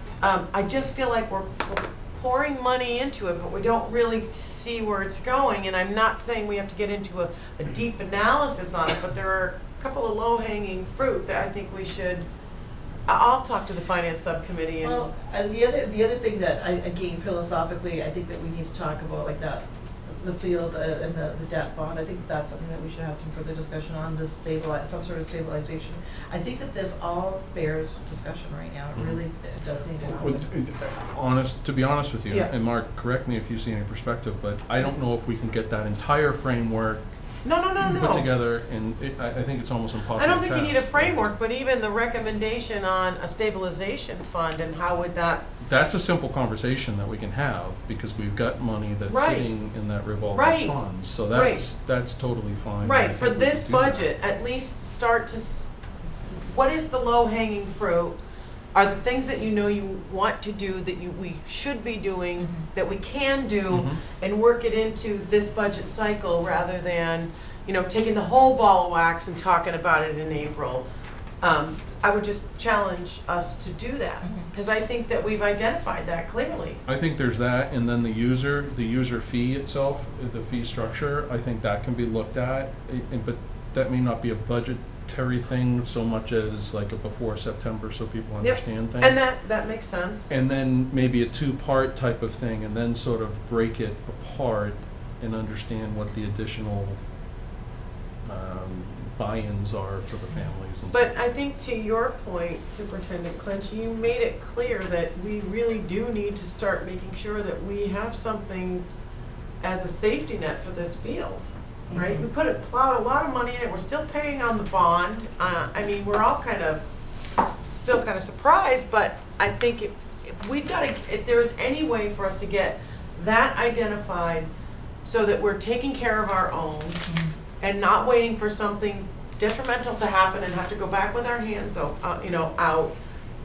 um, I just feel like we're we're pouring money into it, but we don't really see where it's going. And I'm not saying we have to get into a, a deep analysis on it, but there are a couple of low hanging fruit that I think we should. I- I'll talk to the finance subcommittee and. Well, and the other, the other thing that I, again philosophically, I think that we need to talk about, like that, the field uh, and the, the debt bond, I think that's something that we should have some further discussion on, to stabilize, some sort of stabilization. I think that this all bears discussion right now, it really it does need to Well, happen. t- t- Honest, to be honest with you, Yeah. and Mark, correct me if you see any perspective, but I don't know if we can get that entire framework no, no, no, no. put together, and it- I, I think it's almost impossible I don't think you need a task. framework, but even the recommendation on a stabilization fund and how would that, That's a simple conversation that we can have, because we've got money that's Right. sitting in that Right. revolving fund, so that's, that's totally fine. I right, for think we this can do that. budget, at least start to, s- what is the low hanging fruit? Are the things that you know you want to do, that you, we should be doing, Mhm. that we can do, Mhm. and work it into this budget cycle rather than, you know, taking the whole ball of wax and talking about it in April. Um, I would just challenge us to do that, Mhm. because I think that we've identified that clearly. I think there's that, and then the user, the user fee itself, uh, the fee structure, I think that can be looked at, i- and, but that may not be a budgetary thing so much as like a before September, so people Yep. understand things. And that, that makes sense. And then maybe a two-part type of thing, and then sort of break it apart and understand what the additional, um, buy-ins are for the families and stuff. But I think to your point, Superintendent Clinch, you made it clear that we really do need to start making sure that we have something as a safety net for this field, right? We put it, plowed a lot of money in it, we're still paying on the bond. Uh, I mean, we're all kind of, still kind of surprised, but I think if, if we've got to, if there is any way for us to get that identified so that we're taking care of our own, and not waiting for something detrimental to happen and have to go back with our hands, o- uh, you know, out.